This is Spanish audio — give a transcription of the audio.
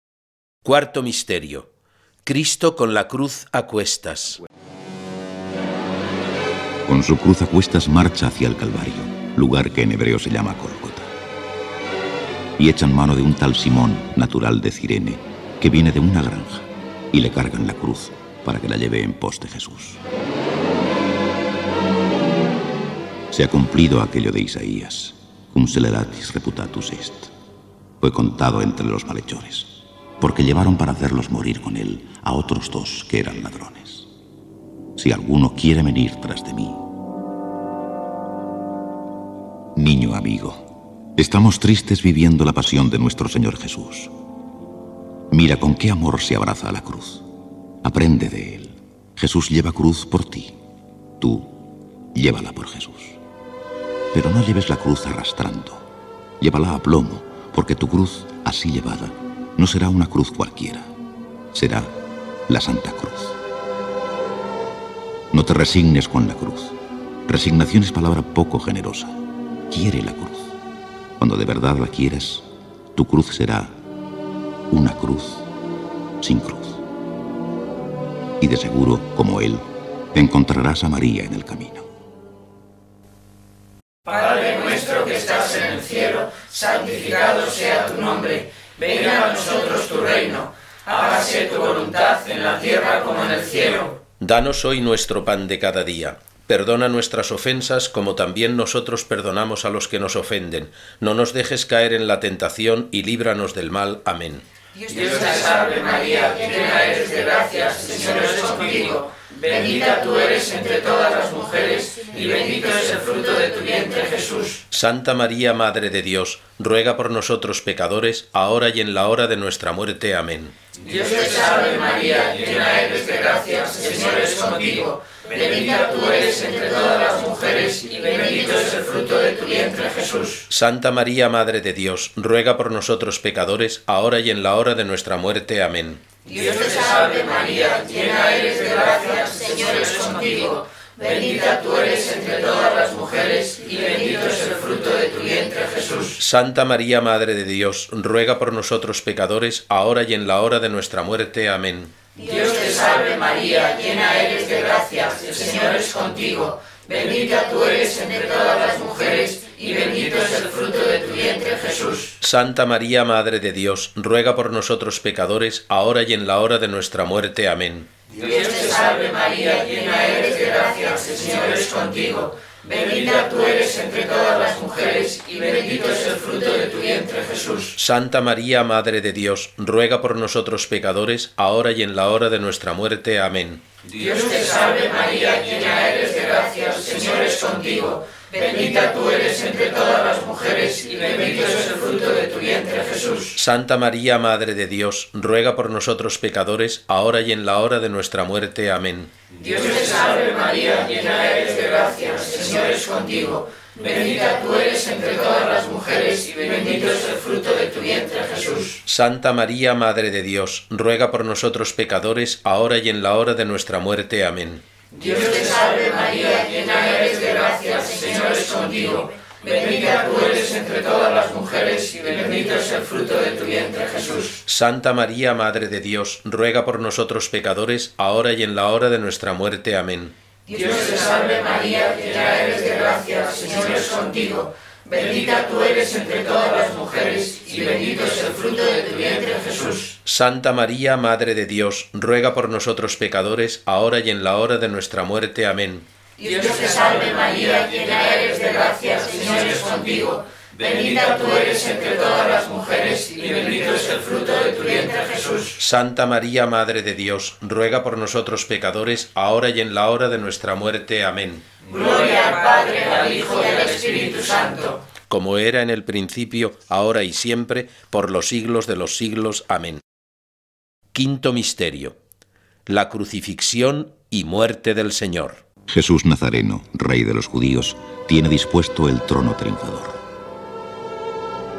Cuarto misterio. Cristo con la cruz a cuestas. Con su cruz a cuestas marcha hacia el Calvario, lugar que en hebreo se llama Golgota. Y echan mano de un tal Simón, natural de Cirene, que viene de una granja, y le cargan la cruz para que la lleve en pos de Jesús. Se ha cumplido aquello de Isaías, cum celeratis reputatus est. Fue contado entre los malhechores, porque llevaron para hacerlos morir con él a otros dos que eran ladrones. Si alguno quiere venir tras de mí. Niño amigo, estamos tristes viviendo la pasión de nuestro Señor Jesús. Mira con qué amor se abraza a la cruz. Aprende de él. Jesús lleva cruz por ti. Tú, llévala por Jesús. Pero no lleves la cruz arrastrando. Llévala a plomo, porque tu cruz, así llevada, no será una cruz cualquiera. Será la Santa Cruz. No te resignes con la cruz. Resignación es palabra poco generosa. Quiere la cruz. Cuando de verdad la quieras, tu cruz será una cruz sin cruz. Y de seguro, como Él, encontrarás a María en el camino. Padre nuestro que estás en el cielo, santificado sea tu nombre. Venga a nosotros tu reino. Hágase tu voluntad en la tierra como en el cielo. Danos hoy nuestro pan de cada día. Perdona nuestras ofensas como también nosotros perdonamos a los que nos ofenden. No nos dejes caer en la tentación y líbranos del mal. Amén. Dios te salve María, llena eres de gracia, el Señor es contigo. Bendita tú eres entre todas las mujeres, y bendito es el fruto de tu vientre Jesús. Santa María, Madre de Dios, ruega por nosotros pecadores, ahora y en la hora de nuestra muerte. Amén. Dios te salve María, llena eres de gracia, el Señor es contigo. Bendita tú eres entre todas las mujeres, y bendito es el fruto de tu vientre Jesús. Santa María, Madre de Dios, ruega por nosotros pecadores, ahora y en la hora de nuestra muerte. Amén. Dios te salve María, llena eres de gracia, Señor es contigo. Bendita tú eres entre todas las mujeres, y bendito es el fruto de tu vientre Jesús. Santa María, Madre de Dios, ruega por nosotros pecadores, ahora y en la hora de nuestra muerte. Amén. Dios te salve María, llena eres de gracia, el Señor es contigo. Bendita tú eres entre todas las mujeres, y bendito es el fruto de tu vientre Jesús. Santa María, Madre de Dios, ruega por nosotros pecadores, ahora y en la hora de nuestra muerte. Amén. Dios te salve María, llena eres de gracia, el Señor es contigo. Bendita tú eres entre todas las mujeres, y bendito es el fruto de tu vientre Jesús. Santa María, Madre de Dios, ruega por nosotros pecadores, ahora y en la hora de nuestra muerte. Amén. Dios te salve María, llena eres de gracia, el Señor es contigo. Bendita tú eres entre todas las mujeres, y bendito es el fruto de tu vientre Jesús. Santa María, Madre de Dios, ruega por nosotros pecadores, ahora y en la hora de nuestra muerte. Amén. Dios te salve María, llena eres de gracia, el Señor es contigo. Bendita tú eres entre todas las mujeres, y bendito es el fruto de tu vientre Jesús. Santa María, Madre de Dios, ruega por nosotros pecadores, ahora y en la hora de nuestra muerte. Amén. Dios te salve María, contigo. Bendita tú eres entre todas las mujeres, y bendito es el fruto de tu vientre Jesús. Santa María, Madre de Dios, ruega por nosotros pecadores, ahora y en la hora de nuestra muerte. Amén. Dios te salve María, llena eres de gracia, el Señor es contigo. Bendita tú eres entre todas las mujeres, y bendito es el fruto de tu vientre Jesús. Santa María, Madre de Dios, ruega por nosotros pecadores, ahora y en la hora de nuestra muerte. Amén. Dios te salve María, llena eres de gracia, el Señor es contigo. Bendita tú eres entre todas las mujeres, y bendito es el fruto de tu vientre Jesús. Santa María, Madre de Dios, ruega por nosotros pecadores, ahora y en la hora de nuestra muerte. Amén. Gloria al Padre, al Hijo y al Espíritu Santo. Como era en el principio, ahora y siempre, por los siglos de los siglos. Amén. Quinto Misterio. La crucifixión y muerte del Señor. Jesús Nazareno, Rey de los judíos, tiene dispuesto el trono triunfador.